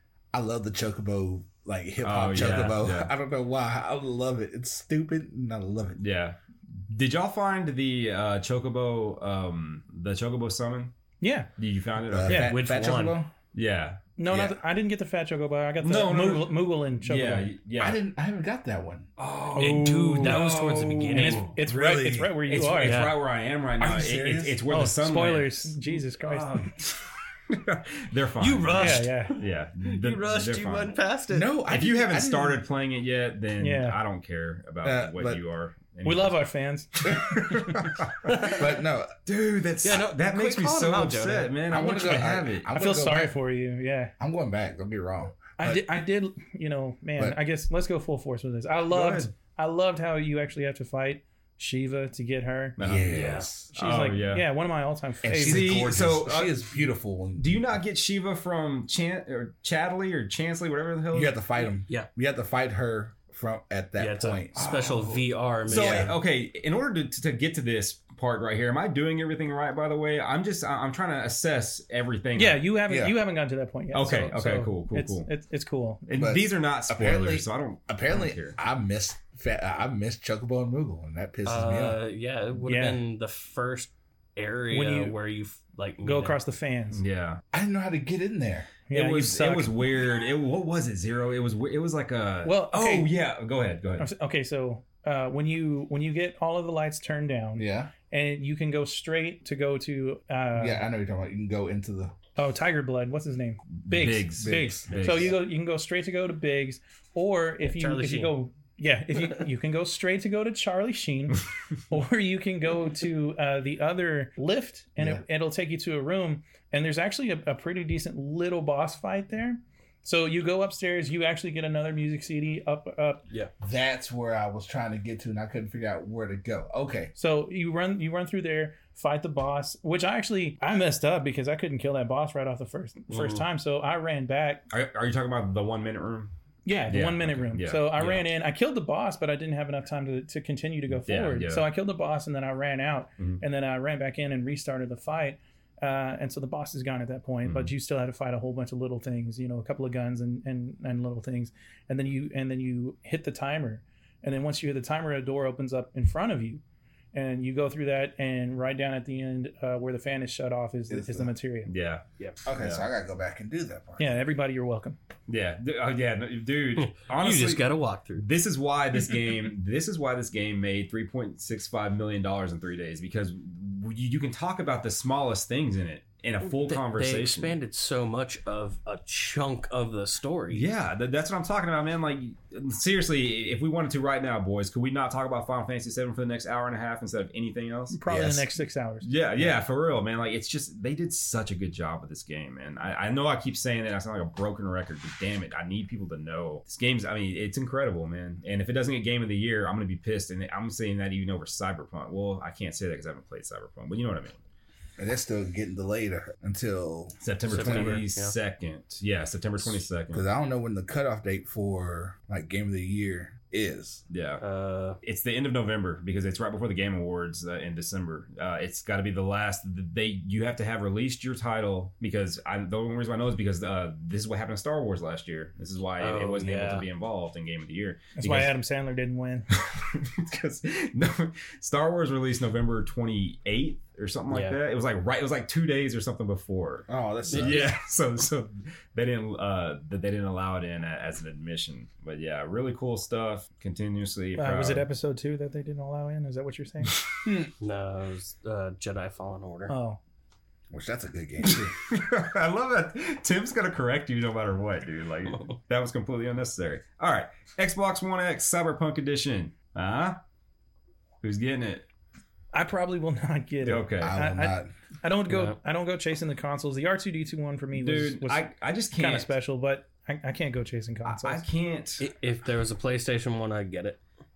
I love the Chocobo like hip hop Oh, yeah, Chocobo. yeah. I don't know why I love it. It's stupid and I love it. yeah. Did y'all find the uh, chocobo um the chocobo summon? Yeah. You you found it? Uh, Okay. Yeah, which one? Chocobo? yeah. No, Yeah. not the, I didn't get the fat chocobo. I got the No, no, no, Moogle, Moogle and chocobo. Yeah. Yeah. I didn't. I haven't got that one. oh, And dude, that was no. towards the beginning. And it's, it's right. Really? It's right where you Oh, It's, are. it's Yeah. right where I am right Are now. you It- it- serious? it's where oh, the Ah. sun spoilers! Jesus Christ! lands. Oh. They're fine. You rushed. yeah, yeah. Yeah. You rushed. You run past it. No, I if you didn't- I haven't didn't- started playing it yet, then Yeah. I don't care about Uh, what but- you are. We love our fans. But no, Dude, that's Yeah, no, that quit makes me calling so them out, Jonah. upset, man. I, I'm want gonna you go- to have it. I'm I gonna feel go sorry back. for you. Yeah, I'm going back. Don't be wrong. I But- did. I did. You know, man. But- I guess let's go full force with this. I loved. I loved how you actually have to fight Shiva to get her. No. yes. She's Oh, like, yeah. yeah. one of my all-time And favorites. she's See, gorgeous. so, uh, she is beautiful. And Do you not get Shiva from Chan or Chadley or Chansley, whatever the hell? You have to fight him. Yeah. You have to fight her from at that yeah, it's point. a special Oh. VR So mission. Yeah. okay, in order to, to get to this part right here, am I doing everything right? By the way, I'm just I- I'm trying to assess everything. yeah, you haven't. Yeah. You haven't gotten to that point yet. Okay, okay, cool, cool, it's, cool. It's, it's cool. And But these are not apparently- spoilers, so I don't. I Apparently, don't care. I missed Fa- I missed Chocobo and Moogle, and that pisses me off. Uh, yeah, it would have Yeah. been the first area When you where you f- like meet Go up. across the fans. Yeah, I didn't know how to get in there. Yeah, it you was suck. it was weird. It what was it? Zero. It was we- it was like a Well, okay. Oh yeah, go ahead, go I'm ahead. s- Okay, so uh, when you when you get all of the lights turned down, Yeah, and you can go straight to go to uh, yeah, I know what you're talking about. You can go into the oh Tiger Blood, what's his name? Biggs. Biggs. Biggs. Biggs. So you go you can go straight to go to Biggs, or if you Charlie if you Sheen. go yeah if you you can go straight to go to Charlie Sheen, or you can go to uh, the other lift and it, it'll take you to a room and there's actually a, a pretty decent little boss fight there. So you go upstairs, you actually get another music CD up up. That's where I was trying to get to, and I couldn't figure out where to go. Okay, So you run you run through there, fight the boss, which I actually I messed up because I couldn't kill that boss right off the first first Mhm. time. So I ran back Are, are you talking about the one minute room? Yeah, the Yeah, one minute okay, room. yeah, so I yeah. ran in. I killed the boss, but I didn't have enough time to, to continue to go Yeah, forward. yeah. So I killed the boss and then I ran out Mhm. and then I ran back in and restarted the fight. Uh, and so the boss is gone at that point, Mm-hmm. but you still had to fight a whole bunch of little things, you know, a couple of guns and, and, and little things. And then you and then you hit the timer. And then once you hit the timer, a door opens up in front of you. And you go through that and right down at the end uh, where the fan is shut off is, Is is, the- the material. Yeah, okay, so Yeah. I gotta go back and do that part. Yeah, everybody, you're welcome. yeah, D- oh, yeah, no, dude. Honestly, you just got to walk through. this is why this game this is why this game made 3.65 million dollars in three days because you, you can talk about the smallest things in it in a full They- They conversation expanded so much of a chunk of the story. yeah th- that's what i'm talking about man like seriously if we wanted to right now boys could we not talk about final fantasy 7 for the next hour and a half instead of anything else Probably Yes. the next six hours. yeah, yeah, for real, man. Like, it's just they did such a good job with this game, man. I, I know I keep saying that I sound like a broken record, but damn it, I need people to know this game's. I mean, it's incredible, man. And if it doesn't get game of the year, I'm gonna be pissed, and I'm saying that even over Cyberpunk. Well, I can't say that because I haven't played Cyberpunk, but you know what I mean. and that's still getting delayed uh, until September September, twenty second. Yeah, September twenty because second. I don't know when the cutoff date for like game of the year is. Yeah. Uh, It's the end of November because it's right before the Game Awards uh, in December. Uh, it's got to be the last. They you have to have released your title because I, the only reason I know is because uh, this is what happened to Star Wars last year. This is why it, it Oh, wasn't able yeah. to be involved in Game of the Year That's why Because- Adam Sandler didn't win. because no, Star Wars released November twenty eighth or something like Yeah. that. It was like right. It was like two days or something before. Oh, that's yeah so so they didn't uh that they didn't allow it in a- as an admission but yeah really cool stuff continuously Uh, was proud. it episode two that they didn't allow in? Is that what you're saying? no, it was, uh, Jedi Fallen Order. Oh, which that's a good game too. i love that tim's gonna correct you no matter what dude like that was completely unnecessary all right xbox one x cyberpunk edition huh who's getting it I probably will not get it. okay I will I- I- not. I don't go. No. I don't go chasing the consoles. The R2D2 one for me was, dude was i i just kind of can't special, but I, I can't go chasing I, consoles. I can't I- If there was a PlayStation one, I'd get it.